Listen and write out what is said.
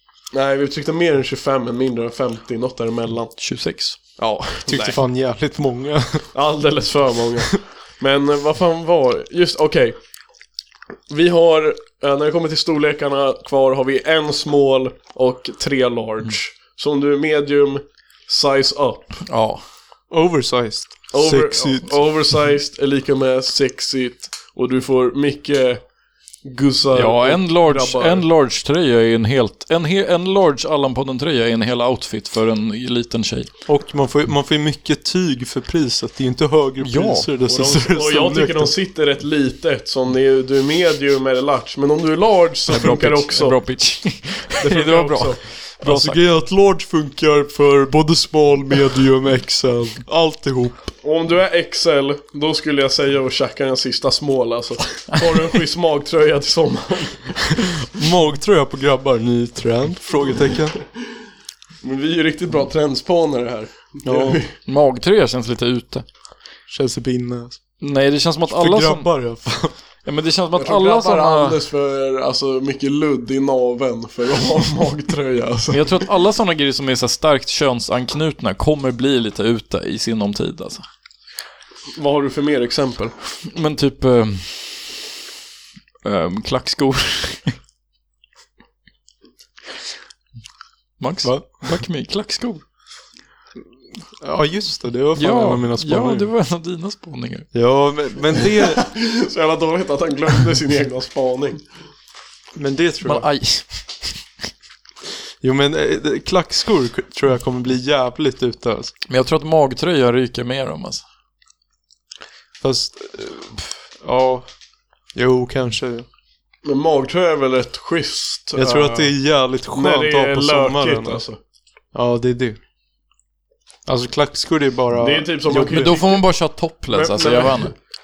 Nej, vi tryckte mer än 25 men mindre än 50, något däremellan. 26. Ja, Tyckte nej. fan jävligt många. alldeles för många. Men eh, vad fan var Just, okej. Vi har, eh, när det kommer till storlekarna kvar har vi en small och tre large. Mm. Så om du är medium, size up. Ja. Oversized. Over, Sexigt. Oversized är lika med sexigt och du får mycket gussar Ja, och en large, Eh, grabbar. en large tröja är en helt... En, he, en large Allan-podden-tröja är en hel outfit för en liten tjej. Och man får, man får ju mycket tyg för priset. Det är ju inte högre Ja, priser i Och, dessa de, och jag tycker de sitter rätt litet, som det är, du är medium eller large. Men om du är large så funkar det pitch. också. Bra pitch. Det Det funkar var bra. också. Bra Alltså sagt. grejen är att large funkar för både small, medium, XL, alltihop. Och om du är XL, då skulle jag säga och tjacka den sista smål alltså. Har du en schysst magtröja till sommaren? Magtröja på grabbar, ny trend? Frågetecken. Men vi är ju riktigt bra trendspanare här. Ja. Magtröja känns lite ute. Känns i alltså. pinne. Nej, det känns som att För alla som... grabbar i alla fall. Ja, men det känns som Jag att tror grabbar alla som har... alldeles för alltså, mycket ludd i naveln för att ha en magtröja alltså. Men jag tror att alla sådana grejer som är så här starkt könsanknutna kommer bli lite ute i sinom tid alltså. Vad har du för mer exempel? Men typ... Eh, ehm, klackskor. Max? Va? Max med klackskor. Ja just det, det var fan en Ja, av mina ja, spaningar. det var en av dina spaningar. ja men, men, det, Så jävla dåligt att han glömde sin egna spaning. men det tror Men jag. aj. Jo men eh, det- klackskor k- tror jag kommer bli jävligt ute alltså. Men jag tror att magtröja ryker mer om alltså. Fast, eh, pff, ja. Jo, kanske. Men magtröja är väl rätt schysst? eh, Jag tror att det är jävligt skönt när att det är ha på sommaren. lökigt alltså. Ja, det är det. Alltså klackskor är bara... Det är typ som Jo, man kan- Men då får man bara köra topless Men- alltså, men- jag vann.